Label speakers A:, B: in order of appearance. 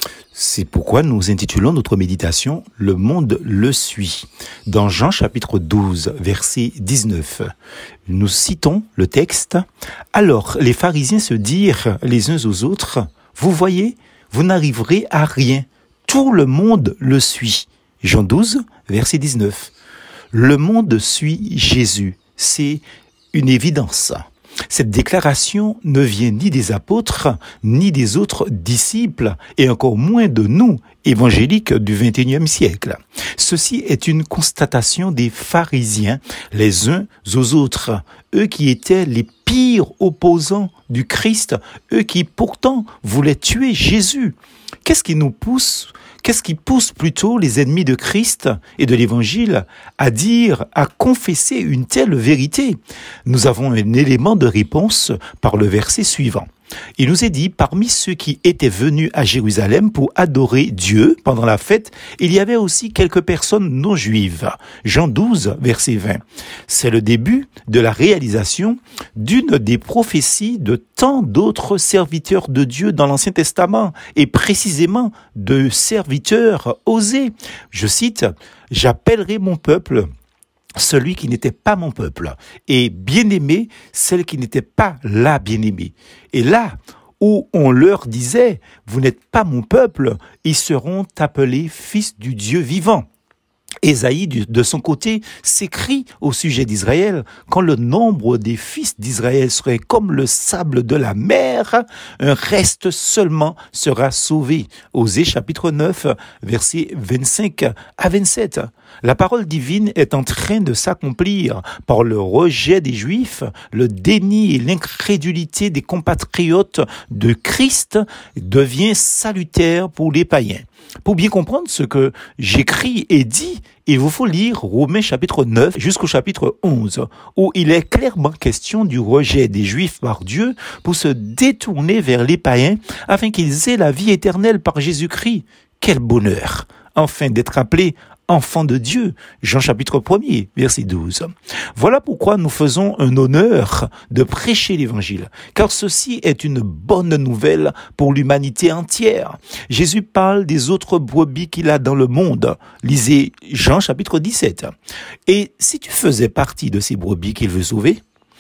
A: C'est pourquoi nous intitulons notre méditation Le monde le suit. Dans Jean chapitre 12, verset 19, nous citons le texte. Alors les pharisiens se dirent les uns aux autres, Vous voyez, vous n'arriverez à rien. Tout le monde le suit. Jean 12, verset 19. Le monde suit Jésus. C'est une évidence. Cette déclaration ne vient ni des apôtres, ni des autres disciples, et encore moins de nous, évangéliques du XXIe siècle. Ceci est une constatation des pharisiens, les uns aux autres, eux qui étaient les pires opposants du Christ, eux qui pourtant voulaient tuer Jésus. Qu'est-ce qui nous pousse Qu'est-ce qui pousse plutôt les ennemis de Christ et de l'Évangile à dire, à confesser une telle vérité? Nous avons un élément de réponse par le verset suivant. Il nous est dit, parmi ceux qui étaient venus à Jérusalem pour adorer Dieu pendant la fête, il y avait aussi quelques personnes non juives. Jean 12, verset 20. C'est le début de la réalisation d'une des prophéties de tant d'autres serviteurs de Dieu dans l'Ancien Testament, et précisément de serviteurs osés. Je cite, J'appellerai mon peuple celui qui n'était pas mon peuple, et bien-aimé celle qui n'était pas la bien-aimée. Et là où on leur disait, vous n'êtes pas mon peuple, ils seront appelés fils du Dieu vivant. Ésaïe, de son côté, s'écrit au sujet d'Israël, quand le nombre des fils d'Israël serait comme le sable de la mer, un reste seulement sera sauvé. Osée chapitre 9, versets 25 à 27. La parole divine est en train de s'accomplir par le rejet des Juifs, le déni et l'incrédulité des compatriotes de Christ devient salutaire pour les païens. Pour bien comprendre ce que j'écris et dis, il vous faut lire Romains chapitre 9 jusqu'au chapitre 11, où il est clairement question du rejet des Juifs par Dieu pour se détourner vers les païens afin qu'ils aient la vie éternelle par Jésus-Christ. Quel bonheur enfin d'être appelés enfants de Dieu. Jean chapitre 1er, verset 12. Voilà pourquoi nous faisons un honneur de prêcher l'évangile, car ceci est une bonne nouvelle pour l'humanité entière. Jésus parle des autres brebis qu'il a dans le monde. Lisez Jean chapitre 17. Et si tu faisais partie de ces brebis qu'il veut sauver,